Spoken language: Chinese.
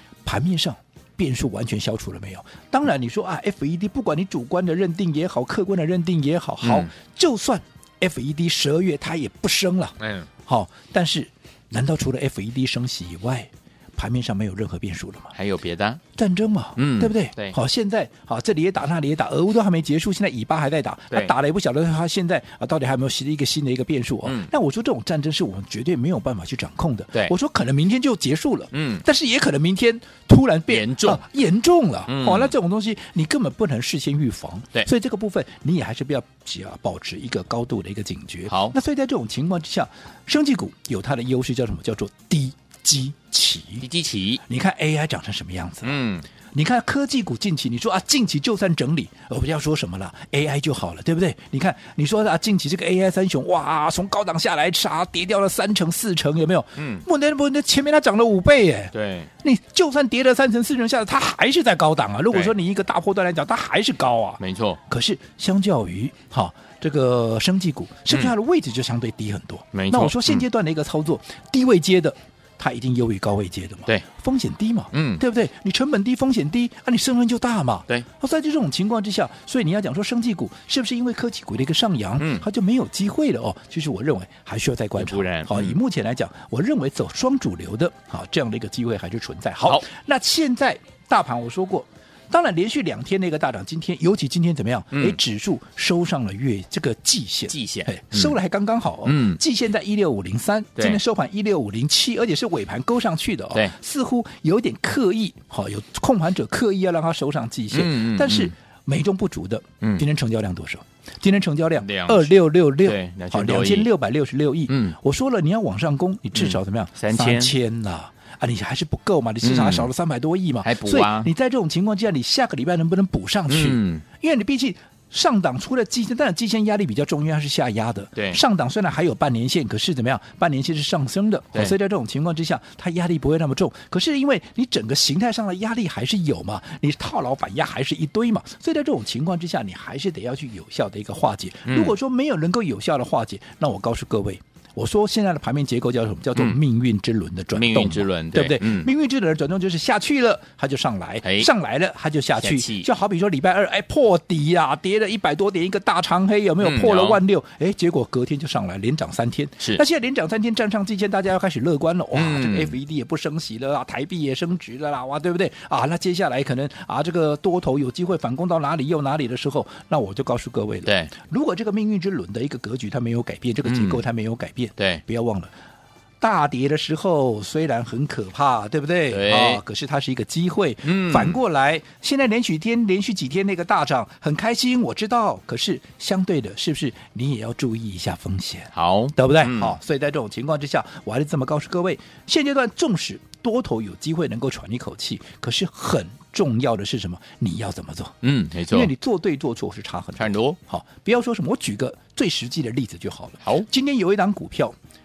盘面上变数完全消除了没有？当然，你说啊，FED 不管你主观的认定也好，客观的认定也好，好，嗯就算 FED 十二月它也不升了，嗯，好，但是难道除了 FED 升息以外，盘面上没有任何变数了吗？还有别的啊？战争嘛，嗯对不对？对好，现在好，这里也打，那里也打，俄乌都还没结束，现在以巴还在打，对那打了也不晓得他现在啊到底还有没有新的一个新的一个变数哦。嗯那我说这种战争是我们绝对没有办法去掌控的。对我说可能明天就结束了，嗯但是也可能明天突然变严重啊严重了。嗯哦，那这种东西你根本不能事先预防，对所以这个部分你也还是不要啊保持一个高度的一个警觉。好那所以在这种情况之下，生技股有它的优势叫什么？叫做低基期。低基期，你看 AI 长成什么样子？嗯，你看科技股近期，你说啊，近期就算整理，我不要说什么了，AI 就好了，对不对？你看，你说啊，近期这个 AI 三雄，哇，从高档下来，啥跌掉了三成四成，有没有？嗯不能不能，前面它涨了五倍耶。对，你就算跌了三成四成下来，它还是在高档啊。如果对说你一个大波段来讲，它还是高啊。没错，可是相较于哈、这个生技股，是不是它的位置就相对低很多？没错嗯那我说现阶段的一个操作，低位接的。它一定优于高位接的嘛？对，风险低嘛，嗯对不对？你成本低，风险低，啊，你胜算就大嘛。对哦，在这种情况之下，所以你要讲说生技股是不是因为科技股的一个上扬，嗯它就没有机会了哦？其实我认为还需要再观察。不然好，嗯以目前来讲，我认为走双主流的，好这样的一个机会还是存在。好那现在大盘我说过，当然连续两天的一个大涨，今天尤其今天怎么样？嗯哎，指数收上了月这个季线，季线哎，嗯收了还刚刚好哦。嗯季线在一六五零三，对今天收盘一六五零七，而且是尾盘勾上去的哦。对似乎有点刻意，好、有控盘者刻意要让它收上季线，嗯嗯但是嗯美中不足的，嗯今天成交量多少？今天成交量两二六六六对，好， 2600两千六百六十六亿。嗯我说了，你要往上攻，你至少怎么样？嗯3000千呐、啊，你还是不够嘛？你至少还少了三百多亿嘛？嗯还补啊所以你在这种情况之下，你下个礼拜能不能补上去？嗯因为你毕竟上档除了季线，当然季线压力比较重，因为它是下压的。对上档虽然还有半年线，可是怎么样？半年线是上升的，对哦所以在这种情况之下，它压力不会那么重。可是因为你整个形态上的压力还是有嘛，你套牢反压还是一堆嘛，所以在这种情况之下，你还是得要去有效的一个化解。嗯如果说没有能够有效的化解，那我告诉各位。我说现在的盘面结构叫什么？叫做嗯命运之轮的转动嘛，命运之轮对不对对？嗯命运之轮的转动就是下去了，它就上来；哎上来了，它就下啊去。下去就好比说礼拜二，哎，破底啊，跌了一百多点，一个大长黑，有没有嗯破了有万六？哎，结果隔天就上来，连涨三天。是那现在连涨三天，站上季线，大家要开始乐观了。哇，嗯这个 FED 也不升息了啦，台币也升值了啦，哇，对不对？啊，那接下来可能啊，这个多头有机会反攻到哪里又哪里的时候，那我就告诉各位了，对，如果这个命运之轮的一个格局它没有改变，这个结构嗯它没有改变，对，不要忘了。大跌的时候虽然很可怕，对不对？对啊，可是它是一个机会。嗯反过来，现在连续天连续几天那个大涨，很开心，我知道。可是相对的，是不是你也要注意一下风险？好，对不对？好、嗯所以在这种情况之下，我还是这么告诉各位：现阶段纵使多头有机会能够喘一口气，可是很重要的是什么？你要怎么做？嗯，没因错为，你做对做错是差很多差。很多，好，不要说什么，我举个最实际的例子就好了。好，今天有一档股票，